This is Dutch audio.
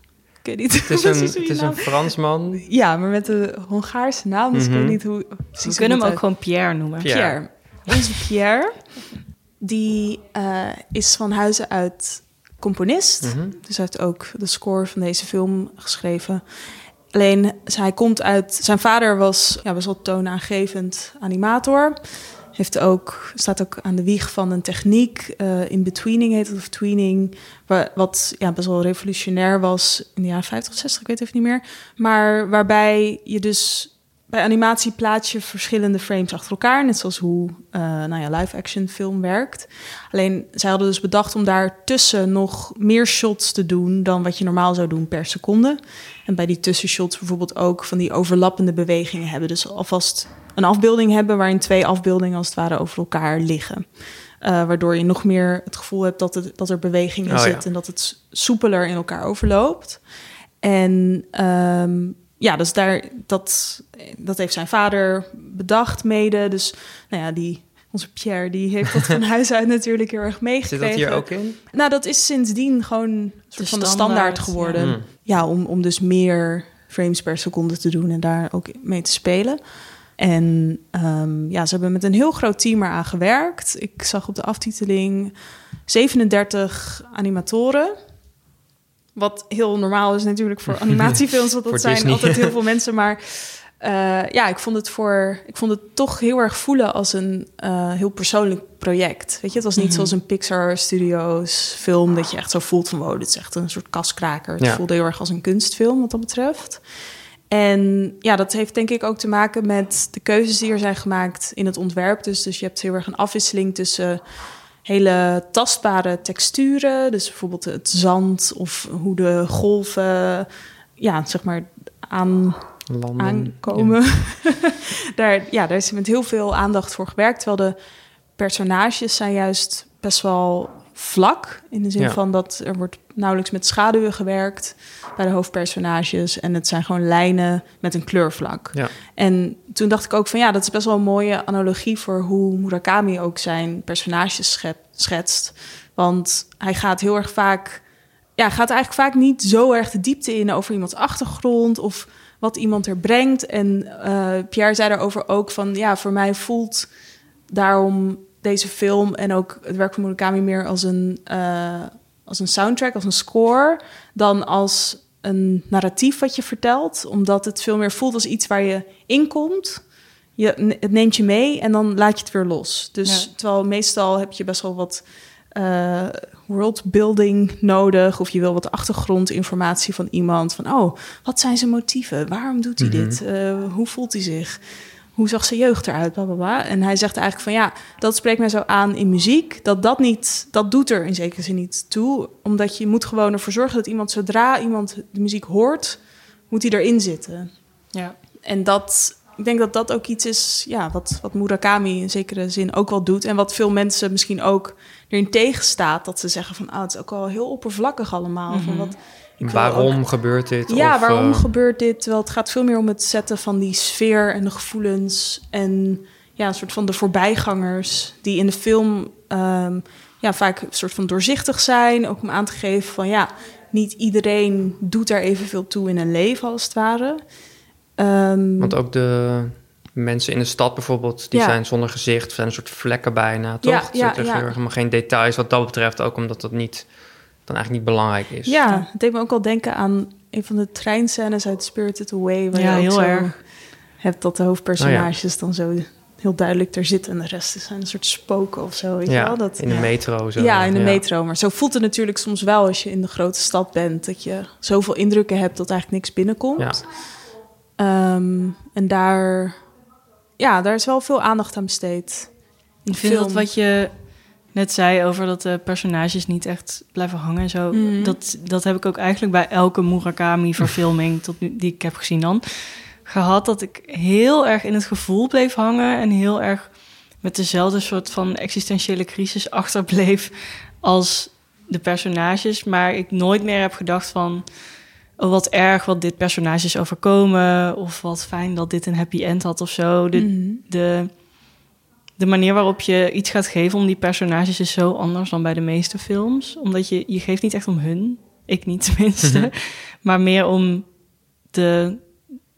ik weet niet. Het is een, het is een Fransman. Ja, maar met een Hongaarse naam, dus ik Mhm. weet niet hoe... We precies kunnen hem ook gewoon Pierre noemen. Pierre. Pierre. Onze Pierre, die eh, is van huizen uit componist. Mhm. Dus hij heeft ook de score van deze film geschreven. Alleen, hij komt uit... Zijn vader was ja, best wel toonaangevend animator. Heeft ook, staat ook aan de wieg van een techniek. eh in-betweening heet het, of tweening. wa- Wat ja, best wel revolutionair was in de jaren 50 of 60, ik weet het even niet meer. Maar waarbij je dus bij animatie plaats je verschillende frames achter elkaar. Net zoals hoe eh, nou ja, live-action film werkt. Alleen, zij hadden dus bedacht om daartussen nog meer shots te doen... dan wat je normaal zou doen per seconde. En bij die tussenshots bijvoorbeeld ook van die overlappende bewegingen hebben. Dus alvast een afbeelding hebben... waarin twee afbeeldingen als het ware over elkaar liggen. Eh, waardoor je nog meer het gevoel hebt dat, het, dat er beweging in Oh, ja. zit... en dat het soepeler in elkaar overloopt. En ehm, ja, dus daar, dat, dat heeft zijn vader bedacht mede. Dus nou ja, die, onze Pierre, die heeft dat van huis uit natuurlijk heel erg Zit meegekregen. dat hier ook in? Nou, dat is sindsdien gewoon een soort van de standaard, geworden. ja. Ja, om, om dus meer frames per seconde te doen en daar ook mee te spelen. En ehm, ja, ze hebben met een heel groot team eraan gewerkt. Ik zag op de aftiteling 37 animatoren. Wat heel normaal is natuurlijk voor animatiefilms, want dat zijn Disney. altijd heel veel mensen. Maar eh, ja, ik vond het voor, ik vond het toch heel erg voelen als een eh, heel persoonlijk project. Weet je, het was niet Mhm. zoals een Pixar Studios film dat je echt zo voelt van, wow, dit is echt een soort kaskraker. Het Ja. voelde heel erg als een kunstfilm wat dat betreft. En ja, dat heeft denk ik ook te maken met de keuzes die er zijn gemaakt in het ontwerp. Dus, dus je hebt heel erg een afwisseling tussen hele tastbare texturen. Dus bijvoorbeeld het zand of hoe de golven, ja, zeg maar, aan, Landen. aankomen. daar, ja, daar is met heel veel aandacht voor gewerkt. Terwijl de personages zijn juist best wel vlak. In de zin Ja. van dat er wordt nauwelijks met schaduwen gewerkt bij de hoofdpersonages. En het zijn gewoon lijnen met een kleurvlak. Ja. En toen dacht ik ook van ja, dat is best wel een mooie analogie voor hoe Murakami ook zijn personages schet- schetst. Want hij gaat heel erg vaak, ja, gaat eigenlijk vaak niet zo erg de diepte in over iemands achtergrond of wat iemand er brengt. En eh, Pierre zei daarover ook van ja, voor mij voelt daarom deze film en ook het werk van Murakami meer als een, eh, als een soundtrack, als een score, dan als een narratief wat je vertelt. Omdat het veel meer voelt als iets waar je in komt. Je, het neemt je mee en dan laat je het weer los. Dus Ja. terwijl meestal heb je best wel wat eh, worldbuilding nodig. Of je wil wat achtergrondinformatie van iemand. Van, oh, wat zijn zijn motieven? Waarom doet hij dit? Eh, hoe voelt hij zich? Hoe zag zijn jeugd eruit? Bla, bla, bla. En hij zegt eigenlijk van, ja, dat spreekt mij zo aan in muziek. Dat dat niet, dat doet er in zekere zin niet toe. Omdat je moet gewoon ervoor zorgen dat iemand, zodra iemand de muziek hoort, moet hij erin zitten. Ja. En dat, ik denk dat dat ook iets is ja, wat, wat Murakami in zekere zin ook wel doet. En wat veel mensen misschien ook erin tegenstaat. Dat ze zeggen van, ah, het is ook wel heel oppervlakkig allemaal. Van wat, ik wil Waarom ook- gebeurt dit? ja, Of, waarom eh, gebeurt dit? Terwijl het gaat veel meer om het zetten van die sfeer en de gevoelens. En ja, een soort van de voorbijgangers die in de film ehm, ja, vaak een soort van doorzichtig zijn. Ook om aan te geven van ja, niet iedereen doet daar evenveel toe in een leven als het ware. Ehm, Want ook de mensen in de stad bijvoorbeeld, die Ja. zijn zonder gezicht, zijn een soort vlekken bijna, toch? Ja, Er ja, zitten ja. helemaal geen details wat dat betreft, ook omdat dat niet, dan eigenlijk niet belangrijk is. ja, het deed me ook al denken aan een van de treinscènes uit Spirited Away. Waar Ja, je ook heel zo erg. hebt dat de hoofdpersonages dan zo heel duidelijk er zitten. En de rest zijn een soort spoken of zo, weet Ja, wel? Dat, in de metro zo. Ja, in de metro. Maar zo voelt het natuurlijk soms wel als je in de grote stad bent. Dat je zoveel indrukken hebt dat eigenlijk niks binnenkomt. Ja. Ehm, en daar, ja, daar is wel veel aandacht aan besteed. In Ik vind dat wat je net zei over dat de personages niet echt blijven hangen en zo. Mhm. Dat, dat heb ik ook eigenlijk bij elke Murakami-verfilming tot nu, die ik heb gezien dan gehad. Dat ik heel erg in het gevoel bleef hangen en heel erg met dezelfde soort van existentiële crisis achterbleef als de personages. Maar ik nooit meer heb gedacht van... Oh, wat erg wat dit personage is overkomen. Of wat fijn dat dit een happy end had of zo. De, Mhm. de, de manier waarop je iets gaat geven om die personages is zo anders dan bij de meeste films. Omdat je, je geeft niet echt om hun. Ik niet tenminste. Mhm. Maar meer om de...